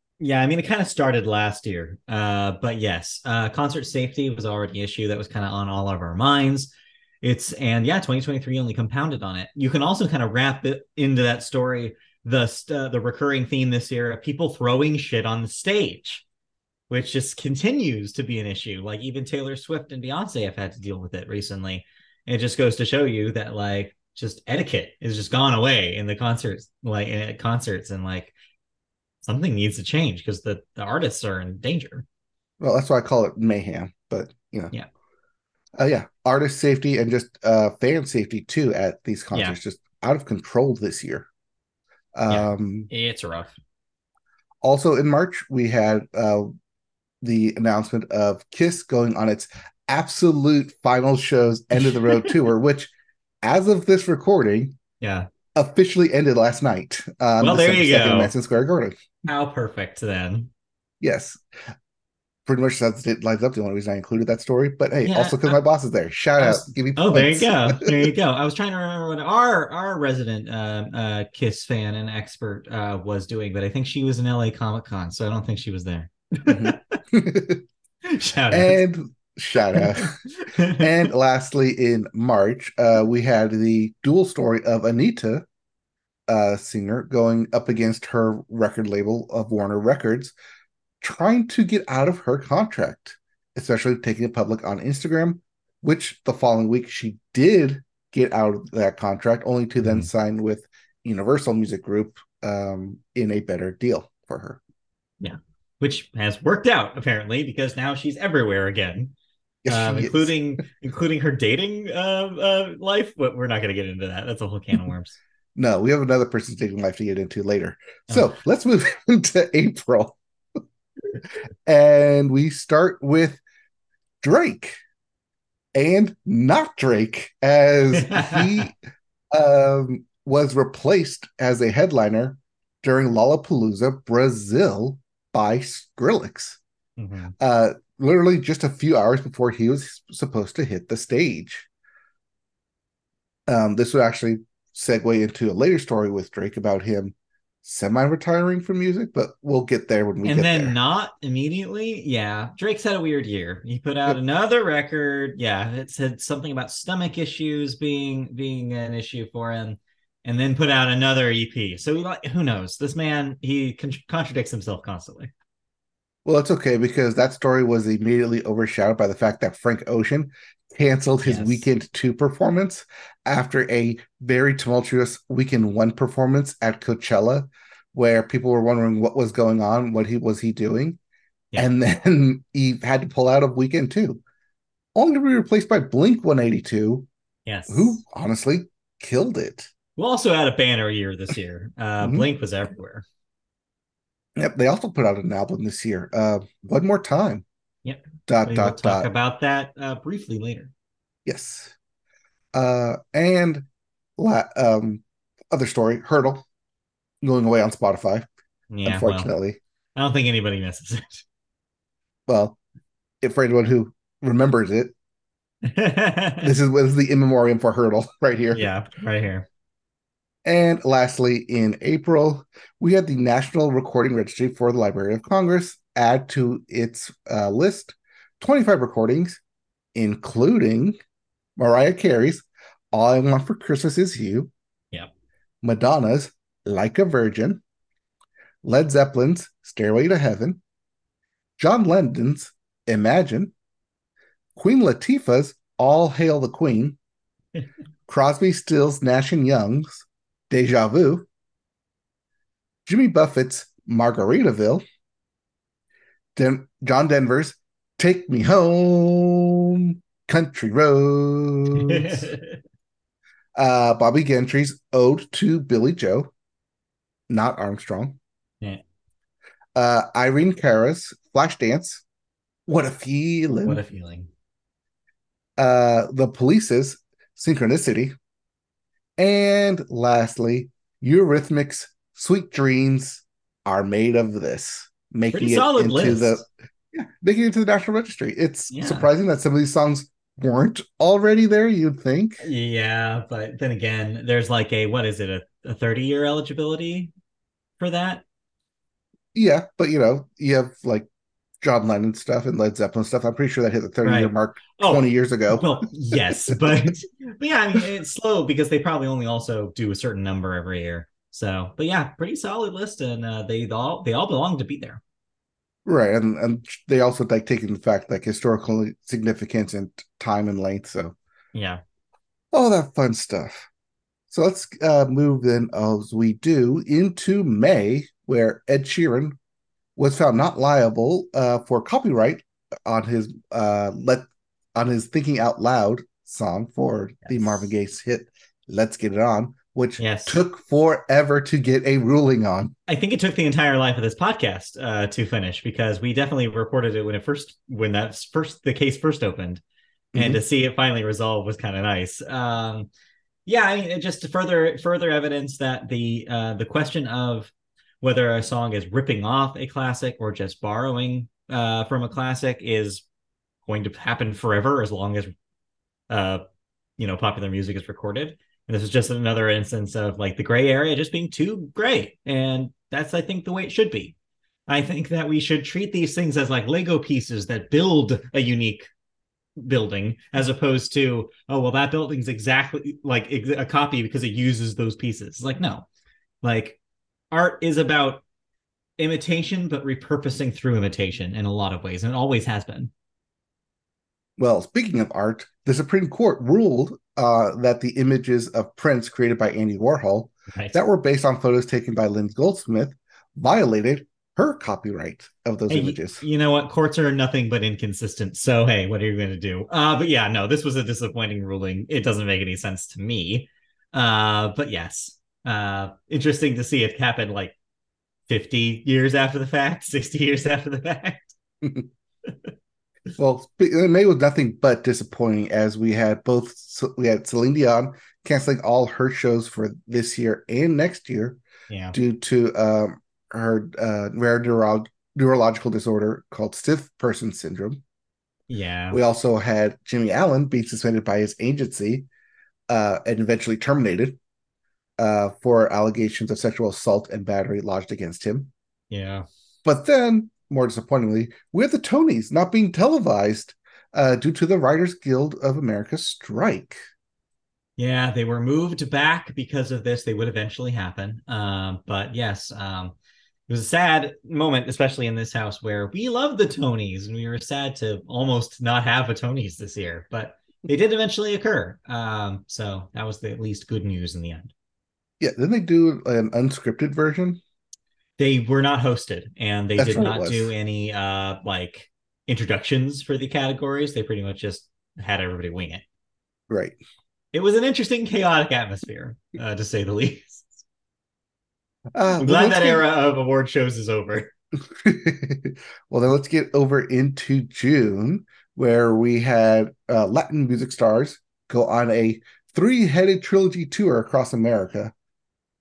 Yeah, I mean, it kind of started last year. Uh, but yes, uh, concert safety was already an issue that was kind of on all of our minds. It's, and yeah, 2023 only compounded on it. You can also kind of wrap it into that story the uh, the recurring theme this year of people throwing shit on the stage which just continues to be an issue. Like even Taylor Swift and Beyonce have had to deal with it recently. it just goes to show you that like just etiquette is just gone away in the concerts, like in concerts, and like something needs to change because the the artists are in danger. Well, that's why I call it mayhem. But you know, yeah, uh, yeah, artist safety and just uh fan safety too at these concerts yeah. just out of control this year. Um, yeah, it's rough. Also in March, we had uh, the announcement of Kiss going on its absolute final shows end of the road tour, which, as of this recording, yeah, officially ended last night. Um, well, there you go, Madison Square Garden. How perfect then. Yes. Pretty much that's it lines up the only reason I included that story. But hey, yeah, also because my boss is there. Shout was, out. Give me Oh, points. there you go. There you go. I was trying to remember what our our resident uh, uh, Kiss fan and expert uh, was doing, but I think she was in LA Comic Con, so I don't think she was there. Mm-hmm. shout and out. shout out. and lastly, in March, uh, we had the dual story of Anitta uh, singer, going up against her record label of Warner Records, trying to get out of her contract, especially taking it public on Instagram, which the following week she did get out of that contract, only to then mm-hmm. sign with Universal Music Group um, in a better deal for her. Yeah which has worked out apparently because now she's everywhere again. Yes, um, including including her dating uh, uh, life, but we're not going to get into that. That's a whole can of worms. no, we have another person's dating life to get into later. Oh. So let's move into April, and we start with Drake, and not Drake, as he um, was replaced as a headliner during Lollapalooza Brazil by Skrillex. Mm-hmm. Uh, literally just a few hours before he was supposed to hit the stage. Um, this would actually segue into a later story with Drake about him semi-retiring from music, but we'll get there when we and get then there. not immediately. Yeah, Drake's had a weird year. He put out another record. Yeah, it said something about stomach issues being being an issue for him, and then put out another EP. So he who knows? This man he con- contradicts himself constantly. Well, it's okay because that story was immediately overshadowed by the fact that Frank Ocean canceled his yes. weekend two performance after a very tumultuous weekend one performance at Coachella, where people were wondering what was going on, what he was he doing, yeah. and then he had to pull out of weekend two, only to be replaced by Blink One Eighty Two, yes, who honestly killed it. We also had a banner year this year. Uh, mm-hmm. Blink was everywhere. Yep, they also put out an album this year. Uh, one more time. Yep. Dot we dot will talk dot. about that uh, briefly later. Yes. Uh, and la- um, other story, Heardle going away on Spotify. Yeah, unfortunately. Well, I don't think anybody misses it. Well, if for anyone who remembers it, this is this is the in memoriam for Heardle right here. Yeah, right here. And lastly, in April, we had the National Recording Registry for the Library of Congress add to its uh, list 25 recordings, including Mariah Carey's All I Want for Christmas Is You, yeah. Madonna's Like a Virgin, Led Zeppelin's Stairway to Heaven, John Lennon's Imagine, Queen Latifah's All Hail the Queen, Crosby, Stills, Nash and Young's Deja Vu, Jimmy Buffett's Margaritaville, Den- John Denver's Take Me Home, Country Roads, uh, Bobbie Gentry's Ode to Billie Joe, not Armstrong, yeah. uh, Irene Cara's Flashdance, What a Feeling, What a Feeling, uh, The Police's Synchronicity, and lastly, Eurythmics' Sweet Dreams are made of this, making Pretty it solid into list. the yeah, making it into the National Registry. It's Yeah. surprising that some of these songs weren't already there. You'd think, Yeah, but then again, there's like a what is it a, a 30 year eligibility for that? yeah, but you know, you have like John Lennon stuff and Led Zeppelin stuff. I'm pretty sure that hit the 30 year Right. mark Oh, 20 years ago. Well, yes, but, but yeah, I mean it's slow because they probably only also do a certain number every year. So, but yeah, pretty solid list, and uh, they all they all belong to be there. Right, and and they also like taking the fact like historical significance and time and length. So Yeah, all that fun stuff. So let's uh, move then, as we do, into May, where Ed Sheeran was found not liable uh, for copyright on his uh, let on his "Thinking Out Loud" song for the Marvin Gaye hit "Let's Get It On," which Yes. took forever to get a ruling on. I think it took the entire life of this podcast uh, to finish because we definitely reported it when it first when that first the case first opened, and to see it finally resolved was kind of nice. Um, yeah, I mean, just further further evidence that the uh, the question of whether a song is ripping off a classic or just borrowing uh, from a classic is going to happen forever as long as uh, you know popular music is recorded. And this is just another instance of like the gray area just being too gray, and that's I think the way it should be. I think that we should treat these things as like Lego pieces that build a unique building as opposed to oh well that building's exactly like a copy because it uses those pieces like no like art is about imitation but repurposing through imitation in a lot of ways and it always has been. Well, speaking of art, the Supreme Court ruled uh, that the images of prints created by Andy Warhol right. that were based on photos taken by Lynn Goldsmith violated her copyright of those Hey, images. you know what? Courts are nothing but inconsistent so hey what are you going to do? Uh but yeah no this was a disappointing ruling. It doesn't make any sense to me. Uh but yes uh interesting to see it happen like 50 years after the fact 60 years after the fact Well, May was nothing but disappointing as we had both we had Celine Dion canceling all her shows for this year and next year yeah due to um, her uh, rare neuro- neurological disorder called stiff person syndrome. yeah We also had Jimmy Allen being suspended by his agency uh, and eventually terminated. Uh, for allegations of sexual assault and battery lodged against him. Yeah. But then, more disappointingly, we have the Tonys not being televised uh, due to the Writers Guild of America strike. Yeah, they were moved back because of this. They would eventually happen. Um, but yes, um, it was a sad moment, especially in this house where we love the Tonys and we were sad to almost not have a Tonys this year, but they did eventually occur. Um, so that was the at least good news in the end. Yeah, then they do an unscripted version. They were not hosted and they That's did not do any uh like introductions for the categories. They pretty much just had everybody wing it. Right. It was an interesting, chaotic atmosphere, uh, to say the least. Uh, I'm glad that get- era of award shows is over. well, then let's get over into June, where we had uh, Latin music stars go on a three headed trilogy tour across America,